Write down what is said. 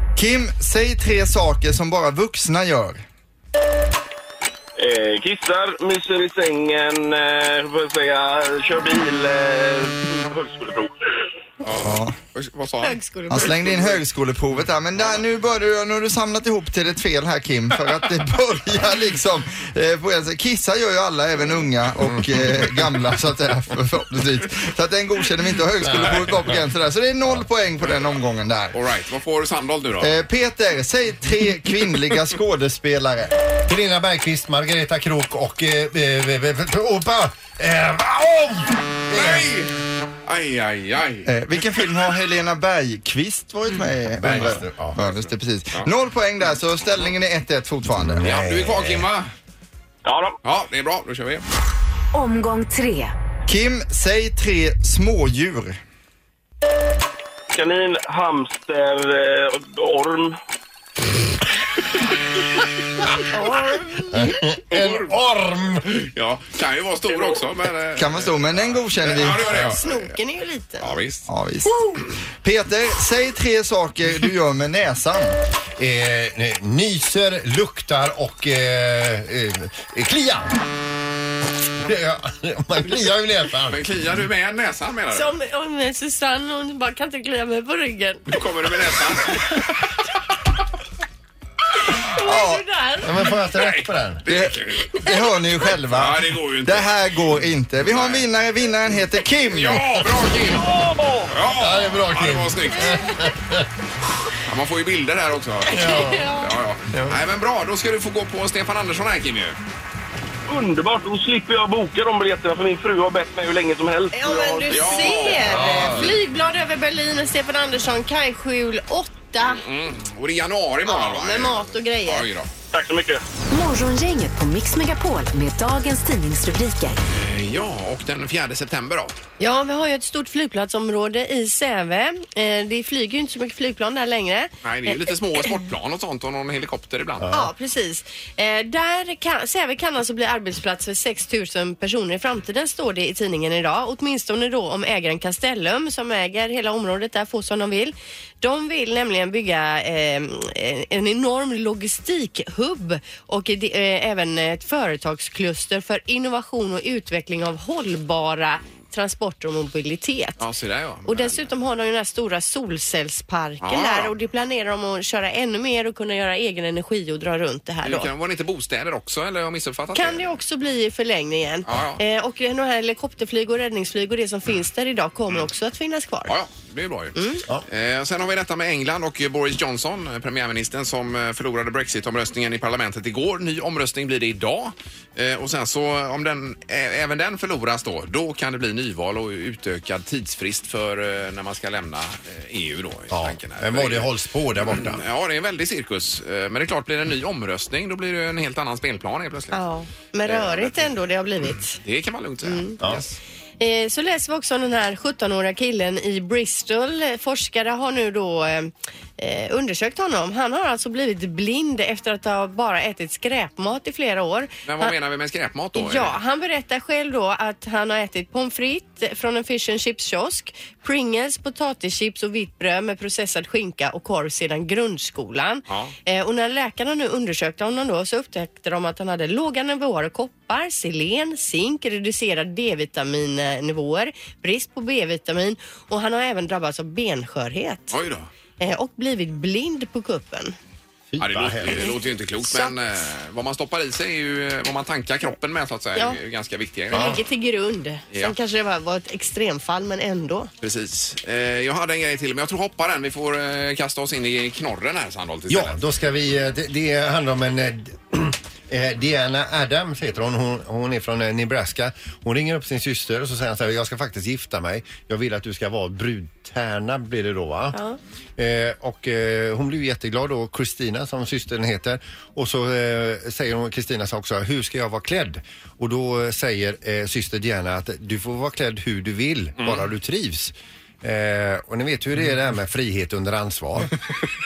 Kim, säg tre saker som bara vuxna gör. Eh, kissar, myser i sängen, eh, hur får jag säga, kör bil, eh, högskoleprov. Usch, Vad sa han? Högskoleprovet. Alltså- Han slängde in högskoleprovet där, men där, nu, börjar du, nu har du samlat ihop till ett fel här Kim, för att det börjar liksom... Eh, på, en- kissa gör ju alla, även unga och eh, gamla så att säga, för- förhoppningsvis. Så att den godkänner vi inte och högskoleprovet var på gränsen där. Så det är noll poäng på den omgången där. All right, vad får Sandholt nu då? Eh, Peter, säg tre kvinnliga skådespelare. Helena Bergqvist, Margareta Krook och... Eh, eh, eh, eh, och bara- eh, åh! Nej! Aj, aj, aj. Eh, vilken film har Helena Bergqvist varit med i? Bergqvist, Undrar- ja. Ja, just det, precis. Noll poäng där, så ställningen är 1-1 fortfarande. Ja, du är kvar Kim va? Ja då. Ja, det är bra. Då kör vi. Omgång tre. Kim, säg tre smådjur. Kanin, hamster, eh, orm. En orm! Ja, kan ju vara stor också, men... eh, Kan man stå, men den godkänner vi. Ja, det gör det. ja. Snoken är ju liten. Ja, visst. Ja, visst. Peter, säg tre saker du gör med näsan. Eh, nej, nyser, luktar och eh, eh, kliar. Ja, Man kliar ju näsan. Men kliar du med näsan menar du? Som om Susanne, hon bara kan inte klia mig på ryggen. Nu kommer du med näsan. Vad är det där? Ja, men får jag inte rätt på den? Det, Det hör ni ju själva. Ja, det går ju inte. Det här går inte. Vi har en vinnare. Vinnaren heter Kim. ja, bra Kim! Ja, Ja, det är bra, Ja, det Kim. var snyggt. Ja, man får ju bilder här också. Ja. Ja, Nej, men bra. Då ska du få gå på Stefan Andersson här Kim ju. Underbart, då slipper jag boka de biljetterna för min fru har bett mig hur länge som helst. Ja, men du Ja. ser! Flygblad över Berlin, Stefan Andersson, kajskjul 8. Mm. Och det är januari månad va? Med mat och grejer. Oj då. Tack så mycket. Morgongänget på Mix Megapol med dagens tidningsrubriker. Eh, Ja, och den 4 september då? Ja, vi har ju ett stort flygplatsområde i Säve. Eh, det flyger ju inte så mycket flygplan där längre. Eh, Nej, det är ju lite små sportplan och sånt och någon helikopter ibland. Ja, precis. Eh, där kan, Säve kan alltså bli arbetsplats för 6 000 personer i framtiden, står det i tidningen idag. Åtminstone då om ägaren Castellum, som äger hela området där, får som de vill. De vill nämligen bygga eh, en enorm logistikhubb och eh, även ett företagskluster för innovation och utveckling av hållbara transporter och mobilitet. Ja, så där ja. Och Men- dessutom har de ju den här stora solcellsparken Ja. där och det planerar de att köra ännu mer och kunna göra egen energi och dra runt det här Eller då. kan, var det inte bostäder också eller har jag missuppfattat Kan det också bli i förlängningen. Ja, ja. Eh, och de här helikopterflyg och räddningsflyg och det som finns där idag kommer också att finnas kvar. Ja, ja, det är bra ju. Mm. Ja. Eh, sen har vi detta med England och Boris Johnson, eh, premiärministern som eh, förlorade Brexit-omröstningen i parlamentet igår. Ny omröstning blir det idag. Eh, och sen så om den, eh, även den förloras då, då kan det bli nyval och utökad tidsfrist för eh, när man ska lämna eh, EU då. i Ja, tanken här. men vad det hålls på där borta. Ja, det är en väldig cirkus. Eh, Men det är klart, blir det en ny omröstning då blir det en helt annan spelplan helt plötsligt. Ja, men rörigt ändå det har blivit. Det kan man lugnt säga. Mm. Ja. Yes. Eh, så läser vi också om den här 17-åriga killen i Bristol. Eh, Forskare har nu då eh, eh, undersökt honom. Han har alltså blivit blind efter att ha bara ätit skräpmat i flera år. Men Han- vad menar vi med skräpmat då? Ja, han berättar själv då att han har ätit pommes frites från en fish and chips-kiosk, Pringles, potatischips och vitt bröd med processad skinka och korv sedan grundskolan. Ja. Eh, och när läkarna nu undersökte honom då så upptäckte de att han hade låga nivåer av koppar, selen, zink, reducerad D-vitaminnivåer, brist på B-vitamin och han har även drabbats av benskörhet Oj då. eh, och blivit blind på kuppen. Fy, Ja, det, vad låter, det hemskt. låter ju inte klokt, Exakt. men eh, vad man stoppar i sig är ju eh, vad man tankar kroppen med så att säga. Ja. är ju ganska viktiga Det grejer. ligger till grund. Sen Ja. kanske det var- var ett extremfall men ändå. Precis. Eh, jag hade en grej till, men jag tror hoppa den. Vi får eh, kasta oss in i knorren här, Sandholt, Ja, istället. då ska vi... eh, Det, det handlar om en... eh, eh, Diana Adams heter hon. hon. Hon är från eh, Nebraska. Hon ringer upp sin syster och så säger han så här, jag ska faktiskt gifta mig. Jag vill att du ska vara brudtärna blir det då va? Eh, och eh, hon blir ju jätteglad då, Kristina som systern heter. Och så eh, säger hon, Kristina sa också, hur ska jag vara klädd? Och då eh, säger eh, syster Diana att du får vara klädd hur du vill, bara du trivs. Eh, och ni vet hur det är det här med frihet under ansvar.